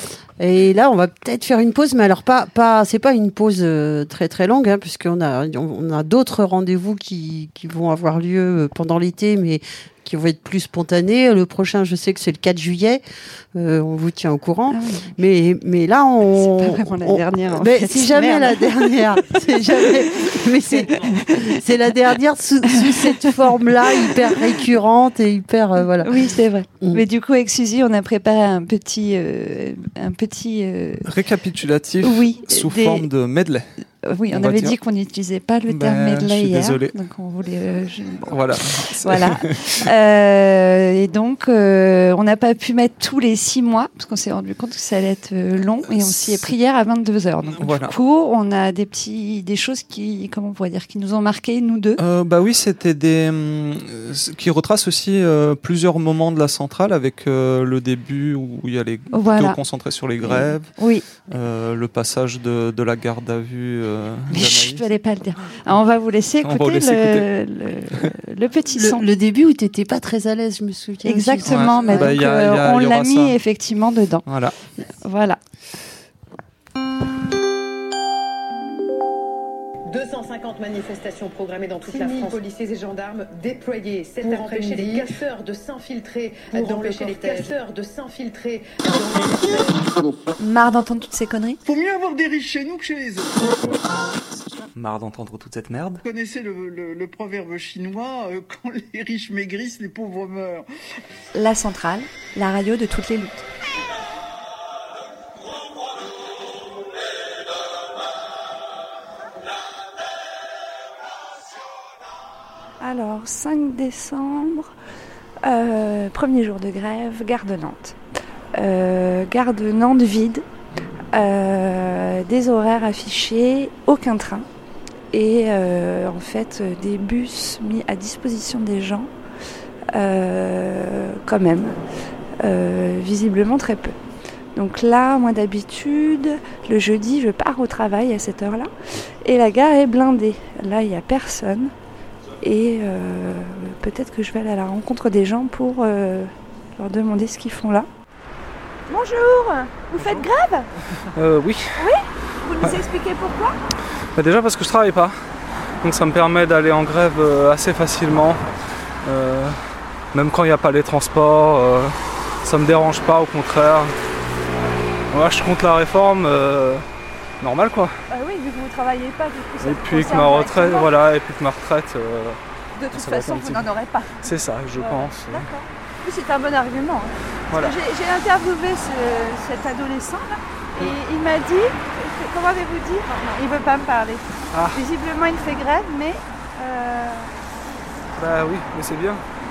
Et là, on va peut-être faire une pause, mais alors pas, pas, c'est pas une pause euh, très très longue, hein, puisqu'on a, on a d'autres rendez-vous qui, qui, vont avoir lieu pendant l'été, mais qui vont être plus spontanés. Le prochain, je sais que c'est le 4 juillet. Euh, on vous tient au courant. Ah mais, mais là, on. C'est pas vraiment la dernière. mais c'est jamais la dernière. c'est jamais. Mais c'est la dernière sous, cette forme-là, hyper récurrente et hyper. Euh, voilà. Oui, c'est vrai. Mm. Mais du coup, avec Suzy, on a préparé un petit. Euh, un petit Récapitulatif oui, sous forme de medley. Euh, oui, on, avait dit qu'on n'utilisait pas le terme ben, medley hier. Désolé. Donc on voulait. Euh, voilà. voilà. euh, et donc, euh, on n'a pas pu mettre tous les six mois parce qu'on s'est rendu compte que ça allait être long et on s'y est pris hier à 22 h Donc voilà. du coup, on a des petits, des choses qui, comment on pourrait dire, qui nous ont marqué nous deux. bah oui, c'était des qui retracent aussi plusieurs moments de la centrale avec le début où il y a les voilà. concentrés sur les grèves. Oui. le passage de, de la garde à vue euh, je ne vais pas le dire. on va vous laisser écouter, le, petit son. Le, début où tu n'étais pas très à l'aise, je me souviens. Exactement, mais bah, euh, on l'a mis effectivement dedans. Voilà. Voilà. 250 manifestations programmées dans toute la France. policiers et gendarmes déployés. C'est pour empêcher les casseurs de s'infiltrer dans empêcher les casseurs de s'infiltrer. Marre d'entendre toutes ces conneries Faut mieux avoir des riches chez nous que chez les autres. Marre d'entendre toute cette merde Vous connaissez le, proverbe chinois euh, quand les riches maigrissent, les pauvres meurent. La centrale, la radio de toutes les luttes. Alors, 5 décembre, euh, premier jour de grève, gare de Nantes. Euh, gare de Nantes vide, euh, des horaires affichés, aucun train. Et en fait, des bus mis à disposition des gens, quand même, visiblement très peu. Donc là, moi d'habitude, le jeudi, je pars au travail à cette heure-là. Et la gare est blindée. Là, il n'y a personne. Et euh, peut-être que je vais aller à la rencontre des gens pour euh, leur demander ce qu'ils font là. Bonjour, vous faites grève? Euh, Oui. Oui? Vous nous expliquez pourquoi? Bah, Déjà parce que je travaille pas. Donc ça me permet d'aller en grève assez facilement. même quand il n'y a pas les transports, ça me dérange pas, au contraire. Moi je compte la réforme normale quoi. Ah oui, vu que vous ne travaillez pas, du coup, Et puis que ma retraite, voilà, et puis que ma retraite. Euh, de toute façon, vous n'en aurez pas. C'est ça, je pense. D'accord. Oui, c'est un bon argument. Hein. J'ai interviewé cet adolescent là, et il m'a dit, comment avez-vous dit Il ne veut pas me parler. Ah. Visiblement, il fait grève, mais. Euh... Bah oui, mais c'est bien.